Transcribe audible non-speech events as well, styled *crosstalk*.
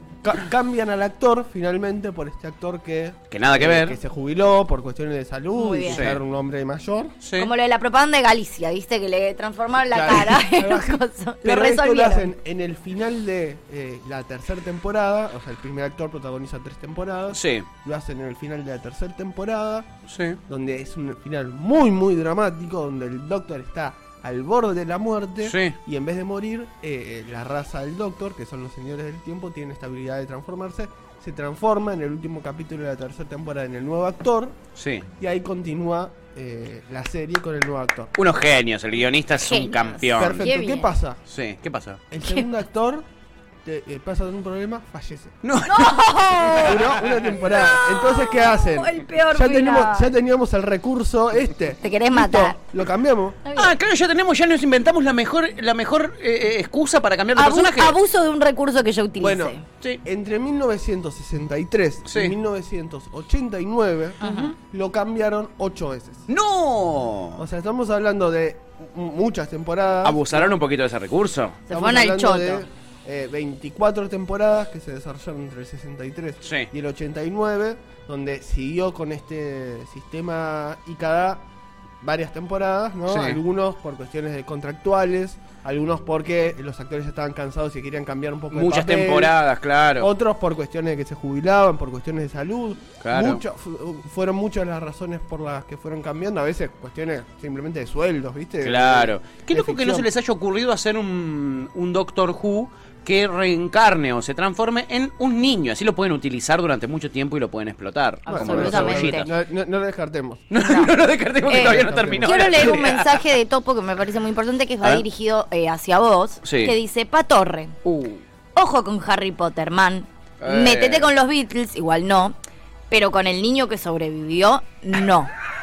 Ca- cambian al actor finalmente por este actor que Que nada que eh, ver. que se jubiló por cuestiones de salud Muy y que bien. ya era un hombre mayor Sí. Como lo de la propaganda de Galicia, ¿viste? Que le transformaron la Claro. cara. *laughs* en un coso. lo pero esto lo resolvieron. *laughs* hacen en el final de eh, la tercera temporada o sea el primer actor protagoniza tres temporadas Sí. lo hacen en el final de la tercera temporada Sí. donde es un final muy muy dramático donde el doctor está al borde de la muerte Sí. y en vez de morir eh, eh, la raza del doctor que son los señores del tiempo tienen esta habilidad de transformarse se transforma en el último capítulo de la tercera temporada en el nuevo actor Sí. y ahí continúa eh, la serie con el nuevo actor Unos genios. El guionista es un Genios. campeón. perfecto Qué qué, bien. pasa Sí. ¿Qué pasa? el *laughs* segundo actor te, eh, pasa de un problema fallece No. Duró una temporada *laughs* entonces qué hacen el peor ya final. teníamos ya teníamos el recurso este Te querés matar. lo cambiamos Ah, claro, ya tenemos, ya nos inventamos la mejor, la mejor eh, eh, excusa para cambiar de Abu- personaje. abuso de un recurso que yo utilice. Bueno, Sí. entre 1963 Sí. y 1989 lo cambiaron ocho veces. No. O sea, estamos hablando de m- muchas temporadas. Abusarán un poquito de ese recurso. Se Estamos fueron al hablando choto. de, eh, 24 temporadas que se desarrollaron entre el 63 Sí. y el 89, donde siguió con este sistema y cada varias temporadas, ¿no? Sí. Algunos por cuestiones de contractuales, algunos porque los actores ya estaban cansados y querían cambiar un poco de Muchas papel. temporadas, claro. Otros por cuestiones de que se jubilaban, por cuestiones de salud. Claro. Mucho- fu- uh, fueron muchas las razones por las que fueron cambiando. A veces cuestiones simplemente de sueldos, ¿viste? Claro. De- Qué de loco que no se ficción. les haya ocurrido hacer un, un Doctor Who que reencarne o se transforme en un niño. Así lo pueden utilizar durante mucho tiempo y lo pueden explotar. Bueno, Como los Absolutamente. cebollitas. No, no- no lo descartemos. *laughs* No, no lo descartemos que Eh, todavía no terminó. Quiero la leer un idea. mensaje de Topo que me parece muy importante que A va ver. dirigido eh, hacia vos, Sí. que dice, Patorre, *laughs* Uh, ojo con Harry Potter, man. Eh. Métete con los Beatles, igual no, pero con el niño que sobrevivió, no.